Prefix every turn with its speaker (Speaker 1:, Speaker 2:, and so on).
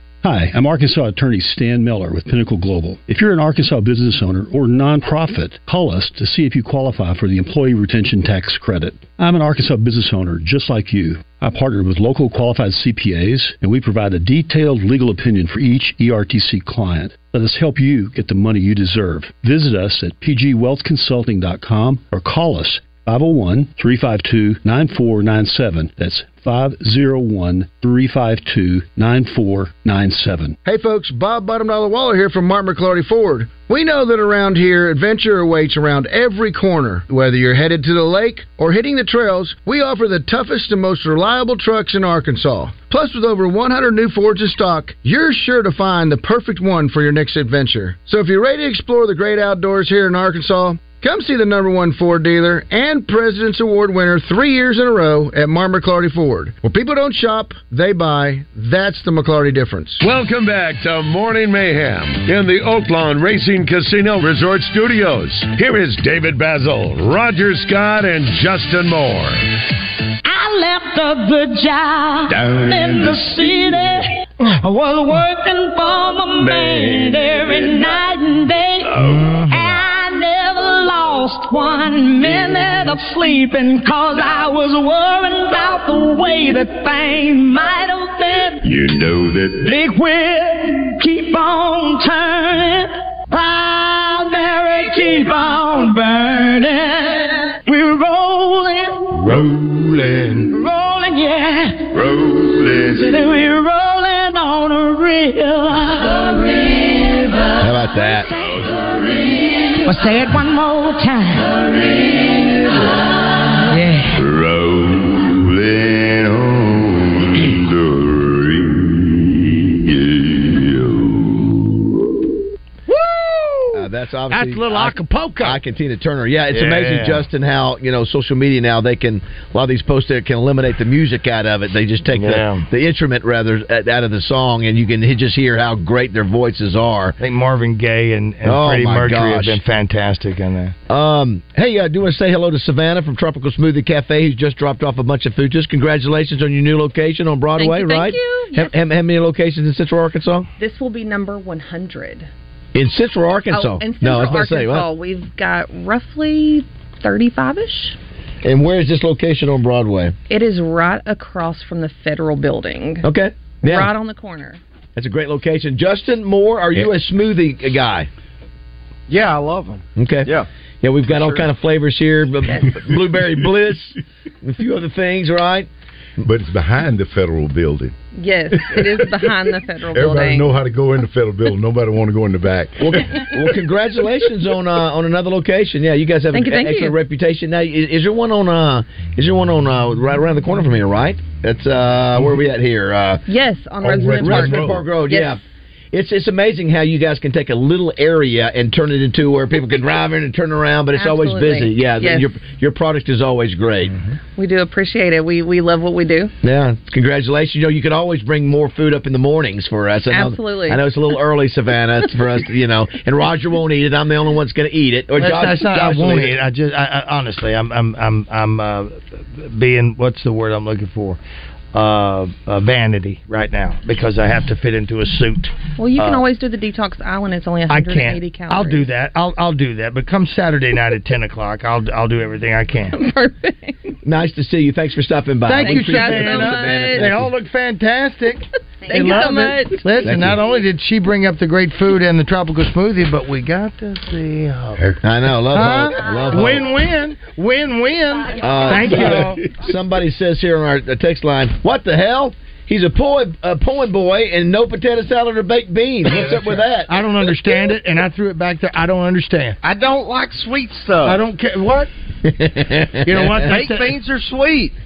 Speaker 1: Hi, I'm Arkansas Attorney Stan Miller with Pinnacle Global. If you're an Arkansas business owner or nonprofit, call us to see if you qualify for the Employee Retention Tax Credit. I'm an Arkansas business owner just like you. I partner with local qualified CPAs, and we provide a detailed legal opinion for each E ERTC client. Let us help you get the money you deserve. Visit us at pgwealthconsulting.com or call us 501 352 9497. That's 501 352 9497.
Speaker 2: Hey folks, Bob Bottom Dollar Waller here from Mark McClarty Ford. We know that around here, adventure awaits around every corner. Whether you're headed to the lake or hitting the trails, we offer the toughest and most reliable trucks in Arkansas. Plus, with over 100 new Fords in stock, you're sure to find the perfect one for your next adventure. So if you're ready to explore the great outdoors here in Arkansas, Come see the number one Ford dealer and President's Award winner three years in a row at Mark McClarty Ford. Where people don't shop, they buy. That's the McClarty difference.
Speaker 3: Welcome back to Morning Mayhem in the Oaklawn Racing Casino Resort Studios. Here is David Basil, Roger Scott, and Justin Moore.
Speaker 4: I left a good job
Speaker 3: Down in
Speaker 4: in
Speaker 3: the
Speaker 4: the city. I was working for my man every night and day. And I never lost one minute of sleeping cause I was worrying about the way that things might have been.
Speaker 3: You know that
Speaker 4: Big wheel, keep on turning. Pride keep on burning. We're rolling,
Speaker 5: Rolling,
Speaker 4: rolling, yeah.
Speaker 5: rolling.
Speaker 4: We're rolling on a river.
Speaker 6: How about that?
Speaker 4: Well, say it one more time. Yeah.
Speaker 5: Rolling on
Speaker 6: Uh, that's obviously
Speaker 7: That's little
Speaker 6: Acapulco. I can Tina Turner. Yeah, it's
Speaker 7: Yeah.
Speaker 6: amazing, Justin, how you know social media now they can a lot of these posts there can eliminate the music out of it. They just take
Speaker 7: Yeah.
Speaker 6: the, the instrument rather uh, out of the song, and you can he- just hear how great their voices are.
Speaker 7: I think Marvin Gaye and, and
Speaker 6: Oh,
Speaker 7: Freddie
Speaker 6: my
Speaker 7: Mercury
Speaker 6: gosh.
Speaker 7: have been fantastic in there.
Speaker 6: Um, hey, uh, do want to say hello to Savannah from Tropical Smoothie Cafe, who's just dropped off a bunch of food. Just congratulations on your new location on Broadway,
Speaker 8: you, thank
Speaker 6: right?
Speaker 8: you.
Speaker 6: Ha- ha- How, many locations in Central Arkansas?
Speaker 8: This will be number 100.
Speaker 6: In Central Arkansas?
Speaker 8: Oh, in
Speaker 6: no, I
Speaker 8: Central
Speaker 6: was about to
Speaker 8: Arkansas,
Speaker 6: say. Well,
Speaker 8: we've got roughly 35 ish.
Speaker 6: and where is this location on Broadway?
Speaker 8: It is right across from the federal building.
Speaker 6: Okay. Yeah.
Speaker 8: Right on the corner.
Speaker 6: That's a great location. Justin Moore, are you a smoothie guy?
Speaker 9: Yeah, I love them.
Speaker 6: Okay. Yeah. Yeah, we've got all
Speaker 9: sure.
Speaker 6: kind of flavors here, b- blueberry bliss, a few other things, right?
Speaker 5: But it's behind the federal building.
Speaker 8: Yes, it is behind the federal
Speaker 5: Everybody
Speaker 8: building.
Speaker 5: know how to go in the federal building. Nobody want to go in the back.
Speaker 6: Well, well congratulations on uh, on another location. Yeah, you guys have
Speaker 8: Thank you,
Speaker 6: an
Speaker 8: thank you.
Speaker 6: excellent reputation. Now, is, is there one on uh is there one on uh, right around the corner from here, right? That's uh where are we at here? Uh
Speaker 8: Yes, on
Speaker 7: Oh,
Speaker 8: Resident
Speaker 6: Resident
Speaker 8: Park.
Speaker 6: Park Road,
Speaker 8: Yes.
Speaker 6: yeah. It's it's amazing how you guys can take a little area and turn it into where people can drive in and turn around, but it's always
Speaker 8: Absolutely.
Speaker 6: busy. Yeah,
Speaker 8: Yes.
Speaker 6: your your product is always great.
Speaker 8: We do appreciate it. We we love what we do.
Speaker 6: Yeah, congratulations. You know, you could always bring more food up in the mornings for us. I know,
Speaker 8: Absolutely.
Speaker 6: I know it's a little early, Savannah, it's for us, to, you know, and Roger won't eat it. I'm the only one that's going to eat it. Or
Speaker 7: That's
Speaker 6: Josh-
Speaker 7: not- it's not,
Speaker 6: Josh
Speaker 7: I won't
Speaker 6: will
Speaker 7: eat it. I just I, I, honestly, I'm I'm I'm I'm uh, being what's the word I'm looking for? Uh, uh, vanity right now because I have to fit into a suit.
Speaker 8: Well, you can
Speaker 7: Uh,
Speaker 8: always do the detox island. It's only
Speaker 7: I
Speaker 8: 180
Speaker 7: can't.
Speaker 8: calories.
Speaker 7: I'll do that. I'll I'll do that. But come Saturday night at ten o'clock, I'll I'll do everything I can.
Speaker 6: Nice to see you. Thanks for stopping by.
Speaker 7: Thank
Speaker 6: We
Speaker 7: you,
Speaker 6: appreciate it.
Speaker 7: Savannah.
Speaker 6: Savannah.
Speaker 7: They all look fantastic.
Speaker 8: Thank you so much.
Speaker 7: Listen,
Speaker 6: Thank
Speaker 7: not
Speaker 6: you.
Speaker 7: only did she bring up the great food and the tropical smoothie, but we got to see.
Speaker 6: I know. Love
Speaker 7: Huh?
Speaker 6: hope. Love hope.
Speaker 7: Win-win, win-win.
Speaker 6: Uh,
Speaker 7: Thank you. all.
Speaker 6: somebody, somebody says here on our uh, text line, "What the hell? He's a poem, a poem boy, and no potato salad or baked beans. What's up with that?"
Speaker 7: I don't understand it, and I threw it back there. I don't understand.
Speaker 9: I don't like sweet stuff.
Speaker 7: I don't care what.
Speaker 9: You know what?
Speaker 7: That's
Speaker 9: Baked
Speaker 7: it.
Speaker 9: beans are sweet.